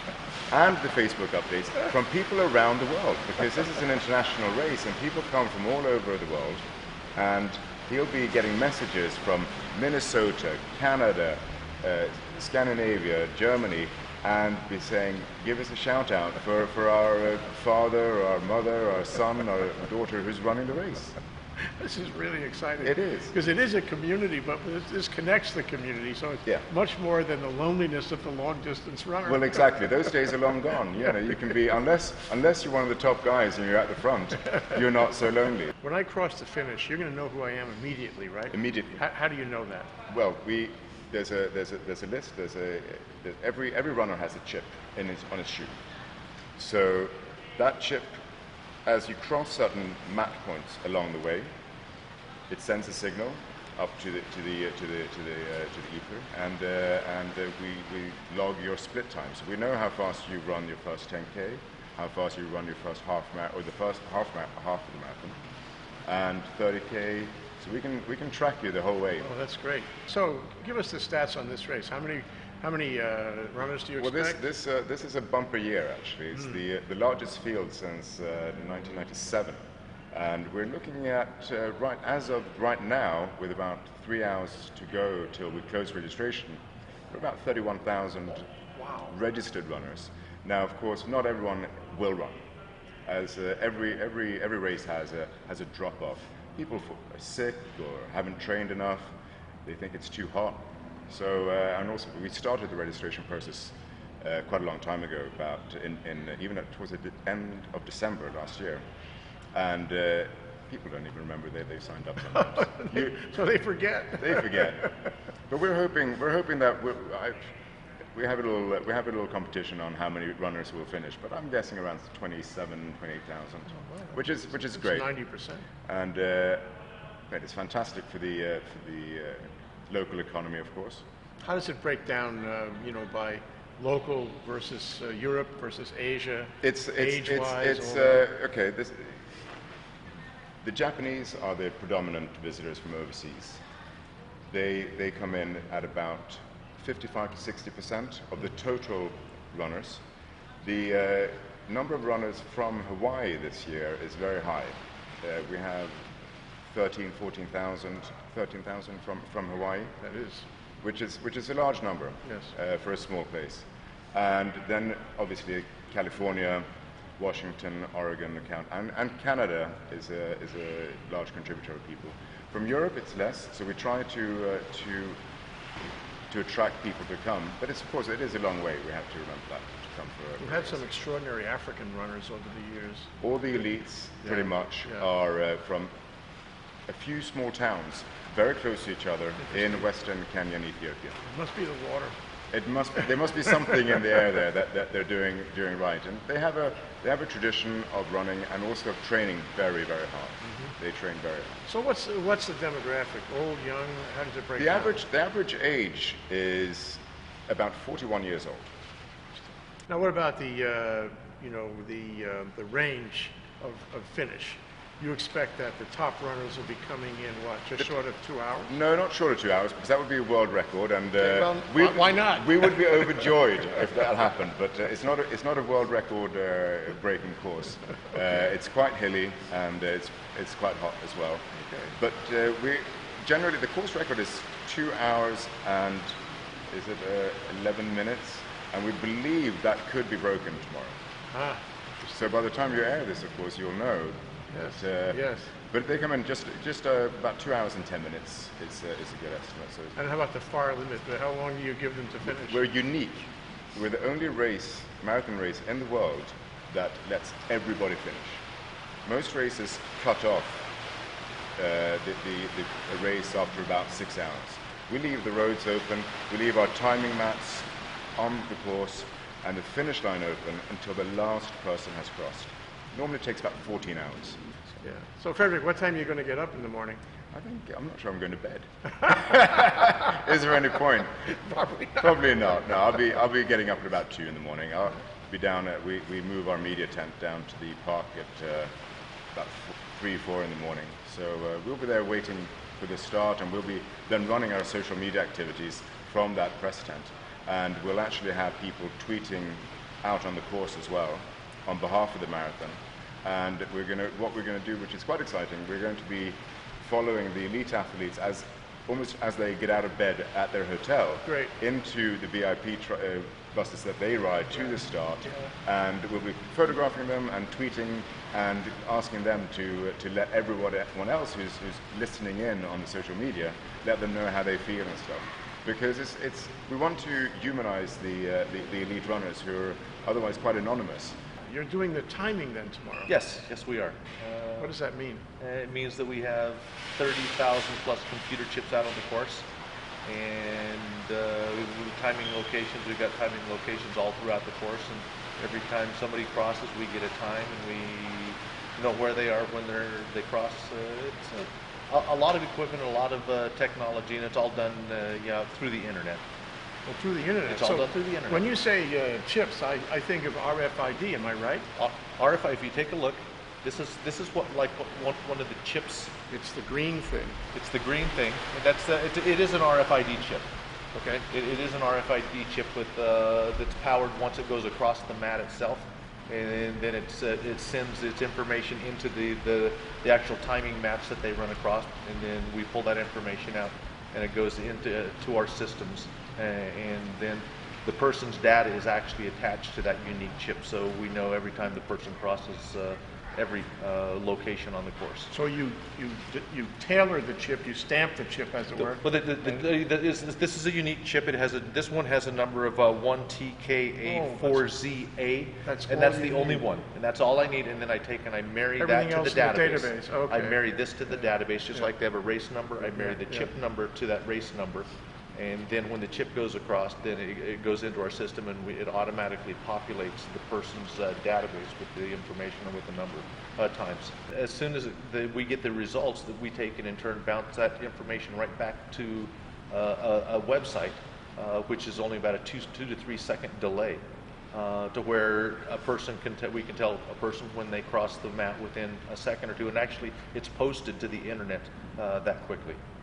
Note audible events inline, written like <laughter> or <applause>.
<laughs> and the Facebook updates from people around the world because this is an international race and people come from all over the world. And he'll be getting messages from Minnesota, Canada, uh, Scandinavia, Germany, and be saying, give us a shout out for, for our uh, father, or our mother, our son, or daughter who's running the race. <laughs> This is really exciting. It is. Because it is a community, but this, this connects the community, so it's Yeah. much more than the loneliness of the long distance runner. Well, exactly. Those days are long gone. You know, you can be unless unless you're one of the top guys and you're at the front, you're not so lonely. When I cross the finish, you're going to know who I am immediately, right? Immediately. How, how do you know that? Well, we there's a there's a there's a list. There's a there's every every runner has a chip in his on his shoe. So that chip, as you cross certain map points along the way, it sends a signal up to the to the uh, to the to the uh, to the ether, and uh, and uh, we we log your split times. So we know how fast you run your first 10k, how fast you run your first half marathon or the first half mar- half of the marathon, and 30k. So we can we can track you the whole way. Oh, that's great. So, give us the stats on this race. How many how many uh, runners do you expect? Well, this this uh, this is a bumper year actually. It's the uh, the largest field since uh, 1997, and we're looking at uh, right as of right now, with about three hours to go till we close registration, we're about 31,000 registered runners. Now, of course, not everyone will run, as uh, every every every race has a has a drop off. People are sick or haven't trained enough. They think it's too hot. So, uh, and also we started the registration process uh, quite a long time ago, about in, in uh, even at, towards the end of December last year, and uh, people don't even remember they, they signed up sometimes. <laughs> You- So they forget. <laughs> they forget. But we're hoping we're hoping that we're, I, we have a little we have a little competition on how many runners will finish. But I'm guessing around 27, 28,000, which is which is great. Ninety percent. And uh, it's fantastic for the uh, for the uh, local economy, of course. How does it break down, uh, you know, by local versus uh, Europe versus Asia? It's it's it's, age-wise, it's all uh, okay. This, the Japanese are the predominant visitors from overseas. They they come in at about 55 to 60 percent of the total runners. The uh, number of runners from Hawaii this year is very high. Uh, we have 13, 14,000, 13,000 from from Hawaii That is. which is which is a large number Yes. uh, for a small place. And then obviously California, Washington, Oregon, account, and, and Canada is a, is a large contributor of people. From Europe, it's less, so we try to uh, to to attract people to come. But it's of course it is a long way. We have to remember that to come for. We've had some extraordinary African runners over the years. All the elites, pretty much, yeah. are uh, from a few small towns, very close to each other in western Kenya and Ethiopia. It must be the water. It must be, there must be something in the air there that, that they're doing doing right, and they have a they have a tradition of running and also of training very very hard. Mm-hmm. They train very hard. So what's what's the demographic? Old, young? How does it break The down? average the average age is about 41 years old. Now, what about the uh, you know the uh, the range of, of finish? You expect that the top runners will be coming in what just short of two hours? No, not short of two hours, because that would be a world record, and uh, well, why- why not? We would be <laughs> overjoyed if that happened, but uh, it's not a, it's not a world record uh, breaking course. Uh, it's quite hilly and uh, it's it's quite hot as well. Okay. But uh, we generally the course record is two hours and is it uh, 11 minutes, and we believe that could be broken tomorrow. Ah, So by the time you air this, of course, you'll know. Yes, uh, yes. But they come in just just uh, about two hours and ten minutes is uh, is a good estimate. So and how about the far limit? How long do you give them to finish? we're unique. We're the only race, marathon race in the world that lets everybody finish. Most races cut off uh, the, the, the race after about six hours. We leave the roads open, we leave our timing mats on the course, and the finish line open until the last person has crossed. Normally it takes about 14 hours. Yeah. So, Fredrik, what time are you going to get up in the morning? I think I'm not sure I'm going to bed. <laughs> Is there any point? <laughs> Probably not. Probably not. No, I'll be I'll be getting up at about two in the morning. I'll be down at we, we move our media tent down to the park at uh, about f- three four in the morning. So uh, we'll be there waiting for the start, and we'll be then running our social media activities from that press tent, and we'll actually have people tweeting out on the course as well on behalf of the marathon. And we're going to what we're going to do, which is quite exciting. We're going to be following the elite athletes as almost as they get out of bed at their hotel Great. into the VIP uh, buses that they ride to the start, and we'll be photographing them and tweeting and asking them to to let everyone everyone else who's, who's listening in on the social media let them know how they feel and stuff. Because it's, it's we want to humanize the, uh, the the elite runners who are otherwise quite anonymous. You're doing the timing then tomorrow. Yes, yes, we are. Uh, What does that mean? it means that we have 30,000 plus computer chips out on the course, and uh, we timing locations. We've got timing locations all throughout the course, and every time somebody crosses, we get a time, and we know where they are when they're they cross. Uh, it's a, a, a lot of equipment, a lot of uh, technology, and it's all done, uh, you know, through the internet. Well, through the internet. It's all done through the internet. When you say uh, chips, I, I think of RFID. Am I right? R- RFID. If you take a look, this is this is what like one one of the chips It's the green thing. It's the green thing. That's the, it, it is an RFID chip. Okay, it, it is an RFID chip with uh, that's powered once it goes across the mat itself, and then it's, uh, it sends its information into the, the the actual timing maps that they run across, and then we pull that information out, and it goes into to our systems, uh, and then the person's data is actually attached to that unique chip, so we know every time the person crosses uh, every uh, location on the course. So you, you, you tailor the chip, you stamp the chip, as it were? Well, the, the, the, the, the, is, this is a unique chip. It has a, this one has a number of uh, 1TKA4ZA. that's and that's the you only one. And that's all I need. And then I take and I marry Everything that to the the database. database, okay. I marry this to the database, just Yeah. like they have a race number. I marry Yeah, the yeah. chip number to that race number. And then when the chip goes across, then it, it goes into our system and we, it automatically populates the person's uh, database with the information and with the number uh, times. As soon as the, we get the results, that we take and in turn bounce that information right back to uh, a, a website, uh, which is only about a two, two to three second delay. Uh, to where a person can te- we can tell a person when they cross the mat within a second or two, and actually it's posted to the internet uh, that quickly.